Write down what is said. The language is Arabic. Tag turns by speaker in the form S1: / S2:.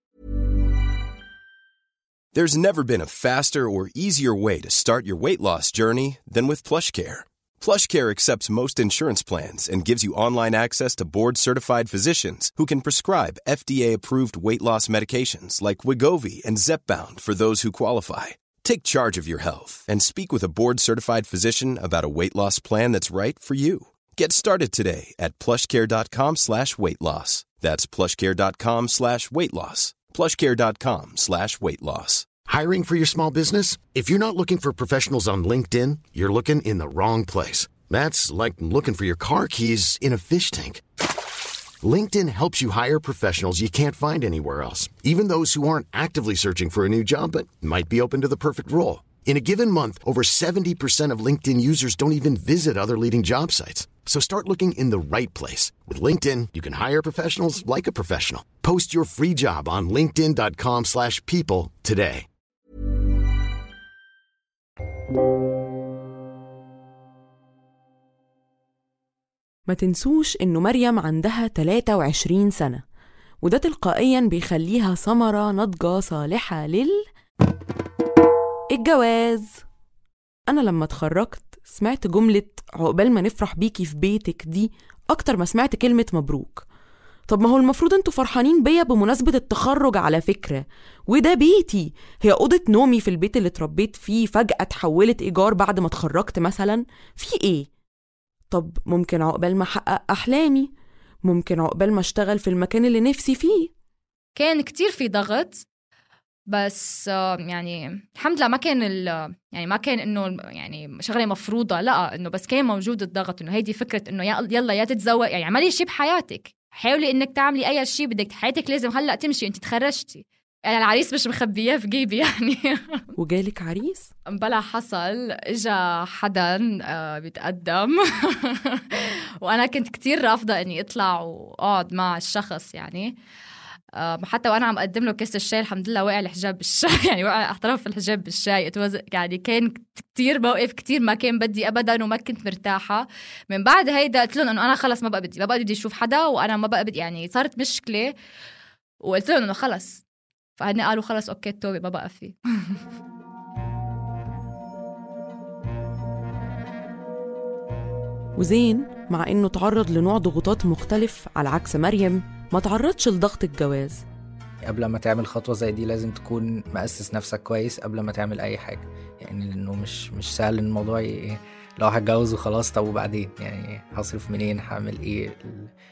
S1: There's never been a faster or easier way to start your weight loss journey than with PlushCare. PlushCare accepts most insurance plans and gives you online access to board-certified physicians who can prescribe FDA-approved weight loss medications like Wigovi and Zepbound for those who qualify. Take charge of your health and speak with a board-certified physician about a weight loss plan that's right for you. Get started today at plushcare.com slash weight loss. That's plushcare.com slash weight loss. plushcare.com slash weight loss.
S2: Hiring for your small business? If you're not looking for professionals on LinkedIn, you're looking in the wrong place. That's like looking for your car keys in a fish tank. LinkedIn helps you hire professionals you can't find anywhere else, even those who aren't actively searching for a new job but might be open to the perfect role. In a given month, over 70% of LinkedIn users don't even visit other leading job sites. So start looking in the right place. With LinkedIn, you can hire professionals like a professional. Post your free job on linkedin.com slash people today.
S3: ما تنسوش إنه مريم عندها 23 سنة وده تلقائيا بيخليها ثمرة ناضجة صالحة لل الجواز. أنا لما اتخرجت سمعت جملة عقبال ما نفرح بيكي في بيتك دي أكتر ما سمعت كلمة مبروك. طب ما هو المفروض أنتوا فرحانين بيا بمناسبة التخرج على فكرة. وده بيتي. هي أوضة نومي في البيت اللي اتربيت فيه فجأة اتحولت إيجار بعد ما اتخرجت مثلا؟ في إيه؟ طب ممكن عقبال ما أحقق أحلامي. ممكن عقبال ما أشتغل في المكان اللي نفسي فيه.
S4: كان كتير في ضغط بس يعني الحمد لله ما كان يعني ما كان إنه يعني شغلة مفروضة لا إنه بس كان موجود الضغط إنه هيدي فكرة إنه يلا يا تتزوج يعني اعملي شيء بحياتك. حاولي إنك تعملي أي شيء بدك. حياتك لازم هلأ تمشي. انت تخرجتي. يعني العريس مش مخبياه في جيبي يعني.
S3: وجالك عريس؟
S4: بلا حصل. إجا حدا آه، بيتقدم. وأنا كنت كتير رافضة إني أطلع وأقعد مع الشخص يعني. حتى وأنا عم أقدم له كاس الشاي الحمد لله وقع الحجاب بالشاي. يعني وقع احترف الحجاب بالشاي. يعني كان كتير موقف كتير ما كان بدي ابدا وما كنت مرتاحة. من بعد هيدا قلت لهم إنه أنا خلص ما بقى بدي ما بقى بدي أشوف حدا وأنا ما بقى بدي يعني صارت مشكلة. وقلت لهم إنه خلص. فهن قالوا خلص أوكي توبه ما بقى في.
S3: وزين مع إنه تعرض لنوع ضغوطات مختلف على عكس مريم ما تعرضش لضغط الجواز.
S5: قبل ما تعمل خطوة زي دي لازم تكون مؤسس نفسك كويس قبل ما تعمل أي حاجة. يعني لأنه مش مش سهل الموضوع ي- لو هتجوز وخلاص طب وبعدين؟ يعني هصرف منين؟ هعمل إيه؟ ال-